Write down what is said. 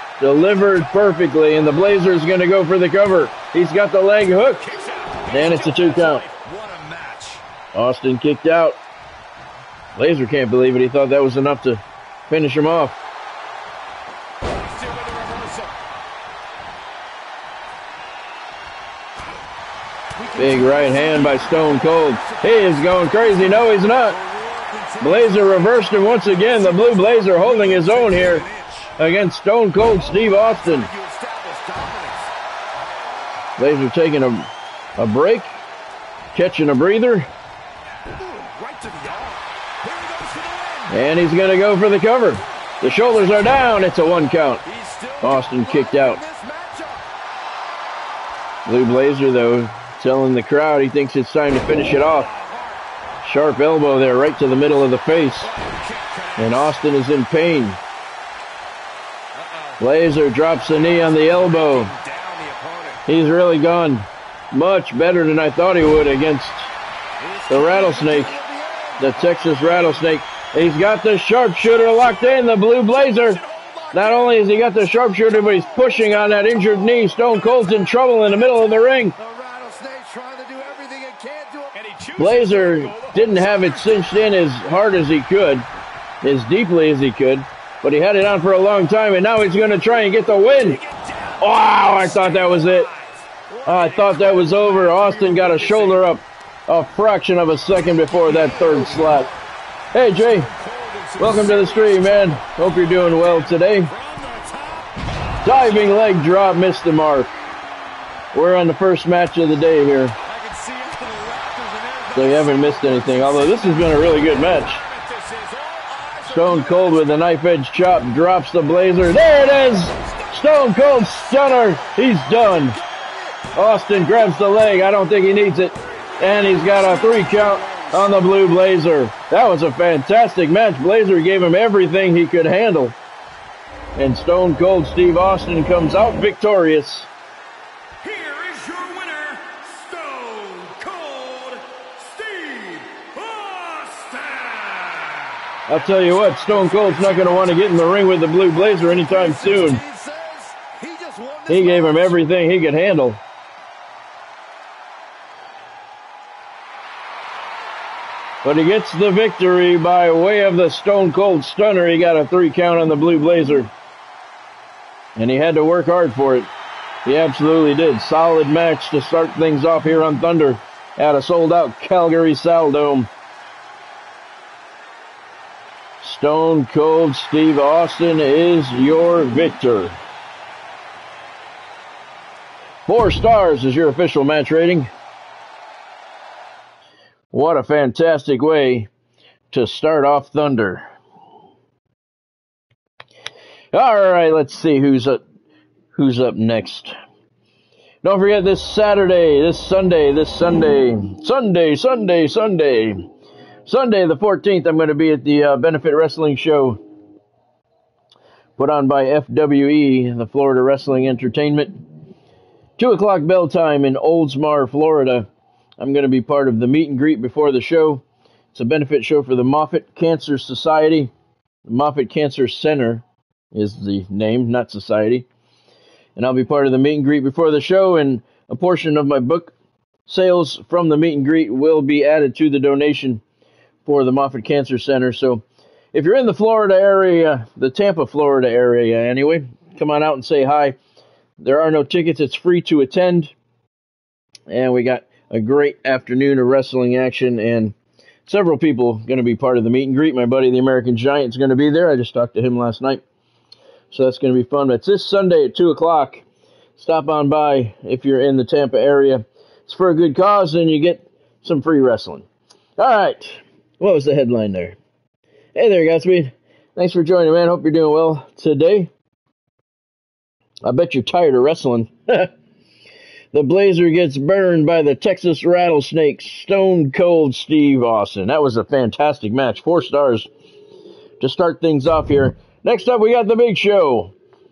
Delivered perfectly. And the Blazer's going to go for the cover. He's got the leg hook. And it's a two count. Austin kicked out. Blazer can't believe it. He thought that was enough to finish him off. Big right hand by Stone Cold. He is going crazy. No, he's not. Blazer reversed him once again. The Blue Blazer holding his own here against Stone Cold Steve Austin. Blazer taking a, a break, catching a breather, and he's going to go for the cover. The shoulders are down. It's a one count. Austin kicked out. Blue Blazer, though, telling the crowd he thinks it's time to finish it off. Sharp elbow there, right to the middle of the face. And Austin is in pain. Blazer drops the knee on the elbow. He's really gone much better than I thought he would against the rattlesnake, the Texas rattlesnake. He's got the sharpshooter locked in, the blue blazer. Not only has he got the sharpshooter, but he's pushing on that injured knee. Stone Cold's in trouble in the middle of the ring. The rattlesnake's trying to do everything it can to him. And he chooses Blazer didn't have it cinched in as hard as he could, as deeply as he could, but he had it on for a long time, and now he's going to try and get the win. Wow, I thought that was it. I thought that was over. Austin got a shoulder up a fraction of a second before that third slap. Hey, Jay. Welcome to the stream, man. Hope you're doing well today. Diving leg drop, missed the mark. We're on the first match of the day here, I can see into the rafters and there's so you haven't missed anything. Although this has been a really good match. Stone Cold with a knife edge chop drops the blazer. There it is! Stone Cold stunner. He's done. Austin grabs the leg. I don't think he needs it. And he's got a three count on the blue blazer. That was a fantastic match. Blazer gave him everything he could handle. And Stone Cold Steve Austin comes out victorious. I'll tell you what, Stone Cold's not going to want to get in the ring with the blue blazer anytime soon. He gave him everything he could handle. But he gets the victory by way of the Stone Cold Stunner. He got a three count on the Blue Blazer. And he had to work hard for it. He absolutely did. Solid match to start things off here on Thunder at a sold out Calgary Saddledome. Stone Cold Steve Austin is your victor. Four stars is your official match rating. What a fantastic way to start off Thunder. All right, let's see who's up who's up next. Don't forget this Saturday, this Sunday, this Sunday, Sunday, Sunday, Sunday. Sunday the 14th, I'm going to be at the uh, Benefit Wrestling Show put on by FWE, the Florida Wrestling Entertainment. 2 o'clock bell time in Oldsmar, Florida. I'm going to be part of the meet and greet before the show. It's a benefit show for the Moffitt Cancer Society. The Moffitt Cancer Center is the name, not society. And I'll be part of the meet and greet before the show, and a portion of my book sales from the meet and greet will be added to the donation for the Moffitt Cancer Center. So if you're in the Florida area, the Tampa, Florida area anyway, come on out and say hi. There are no tickets, it's free to attend. And we got a great afternoon of wrestling action and several people going to be part of the meet and greet. My buddy, the American Giant, is going to be there. I just talked to him last night. So that's going to be fun. But it's this Sunday at 2 o'clock. Stop on by if you're in the Tampa area. It's for a good cause and you get some free wrestling. All right. What was the headline there? Hey there, Godspeed. Thanks for joining, man. Hope you're doing well today. I bet you're tired of wrestling. the Blazer gets burned by the Texas Rattlesnakes. Stone Cold Steve Austin. That was a fantastic match. Four stars to start things off here. Next up, we got the big show.